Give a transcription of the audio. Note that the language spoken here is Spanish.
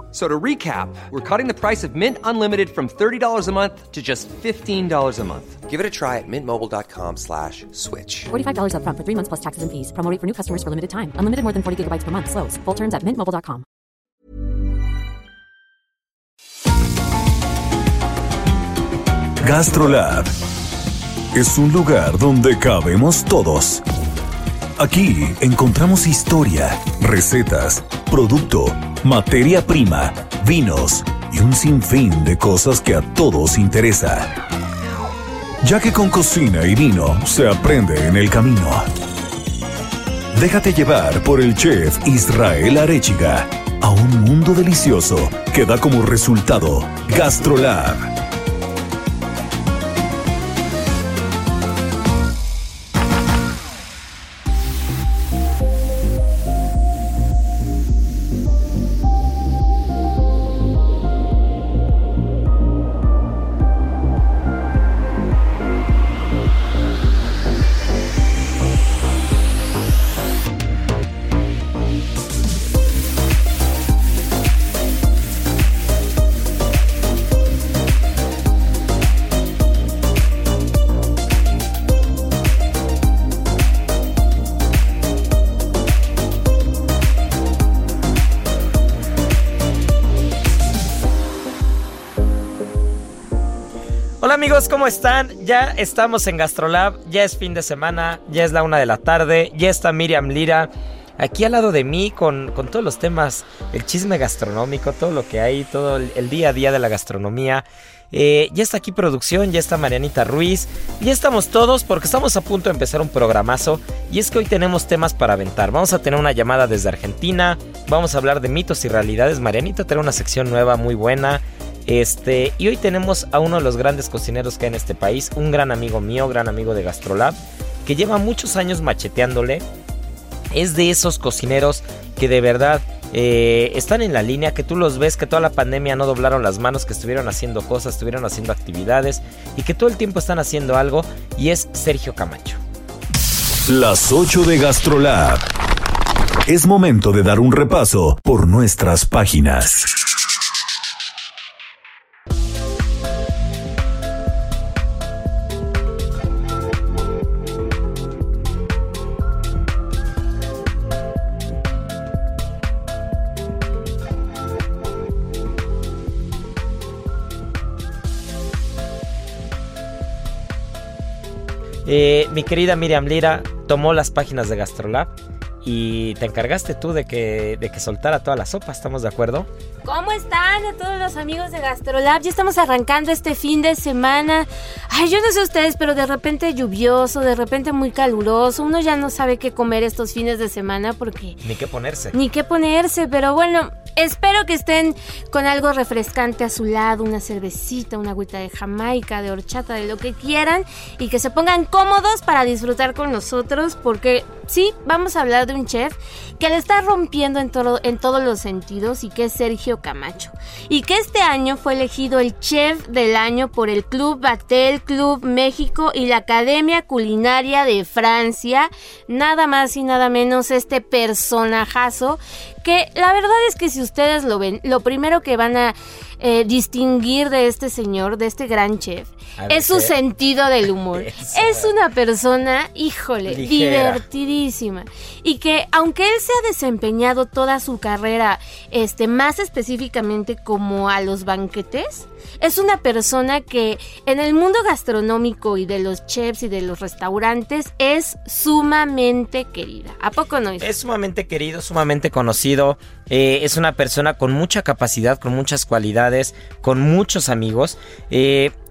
So to recap, we're cutting the price of Mint Unlimited from $30 a month to just $15 a month. Give it a try at mintmobile.com slash switch. $45 up front for three months plus taxes and fees. Promo rate for new customers for limited time. Unlimited more than 40 gigabytes per month. Slows. Full terms at mintmobile.com. GastroLab es un lugar donde cabemos todos. Aquí encontramos historia, recetas, producto, materia prima, vinos y un sinfín de cosas que a todos interesa. Ya que con cocina y vino se aprende en el camino. Déjate llevar por el chef Israel Arechiga a un mundo delicioso que da como resultado GastroLab. ¿Cómo están? Ya estamos en Gastrolab, ya es fin de semana, ya es la una de la tarde, ya está Miriam Lira aquí al lado de mí con, con todos los temas, el chisme gastronómico, todo lo que hay, todo el, el día a día de la gastronomía. Eh, ya está aquí producción, ya está Marianita Ruiz, ya estamos todos porque estamos a punto de empezar un programazo y es que hoy tenemos temas para aventar. Vamos a tener una llamada desde Argentina, vamos a hablar de mitos y realidades. Marianita trae una sección nueva muy buena. Este, y hoy tenemos a uno de los grandes cocineros que hay en este país, un gran amigo mío, gran amigo de Gastrolab, que lleva muchos años macheteándole. Es de esos cocineros que de verdad eh, están en la línea, que tú los ves, que toda la pandemia no doblaron las manos, que estuvieron haciendo cosas, estuvieron haciendo actividades y que todo el tiempo están haciendo algo y es Sergio Camacho. Las 8 de GastroLab. Es momento de dar un repaso por nuestras páginas. Eh, mi querida Miriam Lira tomó las páginas de Gastrolab y te encargaste tú de que, de que soltara toda la sopa, ¿estamos de acuerdo? ¿Cómo están a todos los amigos de Gastrolab? Ya estamos arrancando este fin de semana. Ay, yo no sé ustedes, pero de repente lluvioso, de repente muy caluroso. Uno ya no sabe qué comer estos fines de semana porque... Ni qué ponerse. Ni qué ponerse, pero bueno, espero que estén con algo refrescante a su lado, una cervecita, una agüita de jamaica, de horchata, de lo que quieran, y que se pongan cómodos para disfrutar con nosotros, porque sí, vamos a hablar de un chef que le está rompiendo en, todo, en todos los sentidos y que es Sergio Camacho. Y que este año fue elegido el chef del año por el Club Batel, Club México y la Academia Culinaria de Francia. Nada más y nada menos este personajazo que la verdad es que si ustedes lo ven, lo primero que van a eh, distinguir de este señor, de este gran chef, es su sentido del humor. es una persona, híjole, Ligera. divertidísima. Y que aunque él se ha desempeñado toda su carrera, este, más específicamente como a los banquetes, es una persona que en el mundo gastronómico y de los chefs y de los restaurantes es sumamente querida. ¿A poco no? Es sumamente querido, sumamente conocido. eh, es una persona con mucha capacidad, con muchas cualidades, con muchos amigos. Eh,